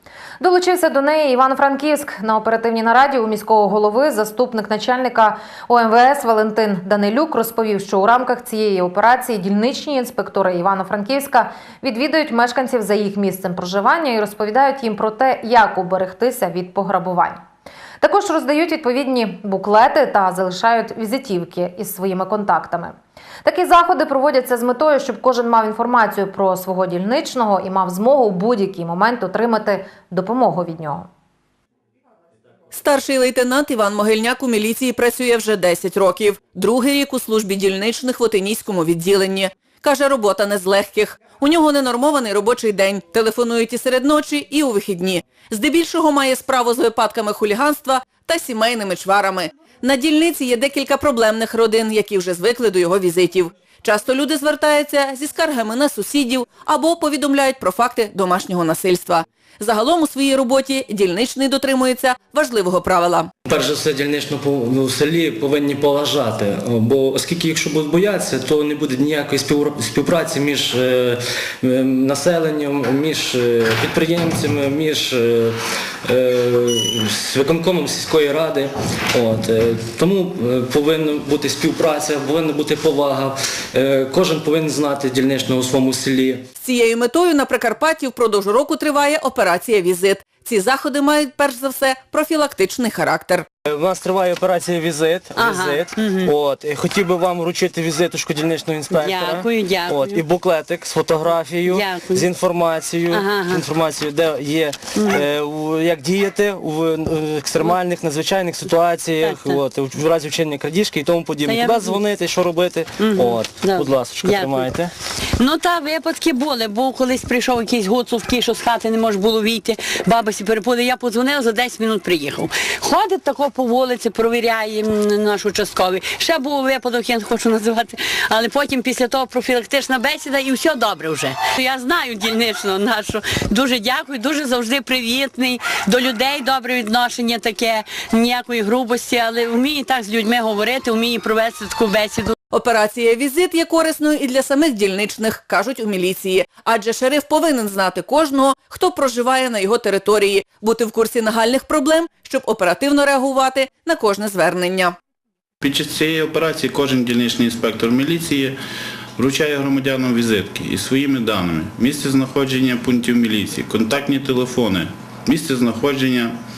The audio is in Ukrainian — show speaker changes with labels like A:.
A: Долучився до неї Івано-Франківськ на оперативній нараді у міського голови. Заступник начальника ОМВС Валентин Данилюк розповів, що у рамках цієї операції дільничні інспектори Івано-Франківська відвідують мешканців за їх місцем проживання і розповідають їм про те, як уберегтися від пограбувань. Також роздають відповідні буклети та залишають візитівки із своїми контактами. Такі заходи проводяться з метою, щоб кожен мав інформацію про свого дільничного і мав змогу у будь-який момент отримати допомогу від нього.
B: Старший лейтенант Іван Могильняк у міліції працює вже 10 років. Другий рік у службі дільничних в Отинійському відділенні. Каже, робота не з легких. У нього ненормований робочий день. Телефонують і серед ночі, і у вихідні. Здебільшого має справу з випадками хуліганства та сімейними чварами. На дільниці є декілька проблемних родин, які вже звикли до його візитів. Часто люди звертаються зі скаргами на сусідів або повідомляють про факти домашнього насильства. Загалом у своїй роботі дільничний дотримується важливого правила.
C: Перш за все, дільнично в селі повинні поважати, бо оскільки якщо будуть боятися, то не буде ніякої співпраці між е, е, населенням, між е, підприємцями, між е, е, виконкомом сільської ради. От, е, тому е, повинна бути співпраця, повинна бути повага. Е, Кожен повинен знати дільничного у своєму селі.
B: Цією метою на Прикарпатті впродовж року триває операція «Візит». Ці заходи мають перш за все профілактичний характер.
C: У нас триває операція візит.
D: Ага,
C: візит. От, і хотів би вам вручити візиточку дільничного інспектора.
D: Дякую, дякую.
C: От, і буклетик з фотографією,
D: Дякую.
C: з інформацією,
D: Ага, ага.
C: з інформацією, де є е, у- як діяти у е, екстремальних, надзвичайних ситуаціях,
D: Так, так.
C: От, в разі вчинення крадіжки і тому подібне.
D: Я
C: Куди
D: розумію.
C: дзвонити, що робити? От,
D: Добре.
C: будь ласка,
D: Дякую.
C: тримайте.
D: Ну та випадки були, бо колись прийшов якийсь гуцулський, що з хати не може було вийти, бабусі перепули. Я подзвонила, за 10 минут приїхав. Ходить тако по вулиці, провіряє наш участковий. Ще був випадок, я не хочу називати, але потім після того профілактична бесіда і все добре вже. Я знаю дільничного нашу. Дуже дякую, дуже завжди привітний. До людей добре відношення таке, ніякої грубості, але вміє так з людьми говорити, вміє провести таку бесіду.
B: Операція «Візит» є корисною і для самих дільничних, кажуть у міліції. Адже шериф повинен знати кожного, хто проживає на його території, бути в курсі нагальних проблем, щоб оперативно реагувати на кожне звернення.
E: Під час цієї операції кожен дільничний інспектор міліції вручає громадянам візитки із своїми даними, місце знаходження пунктів міліції, контактні телефони, місце знаходження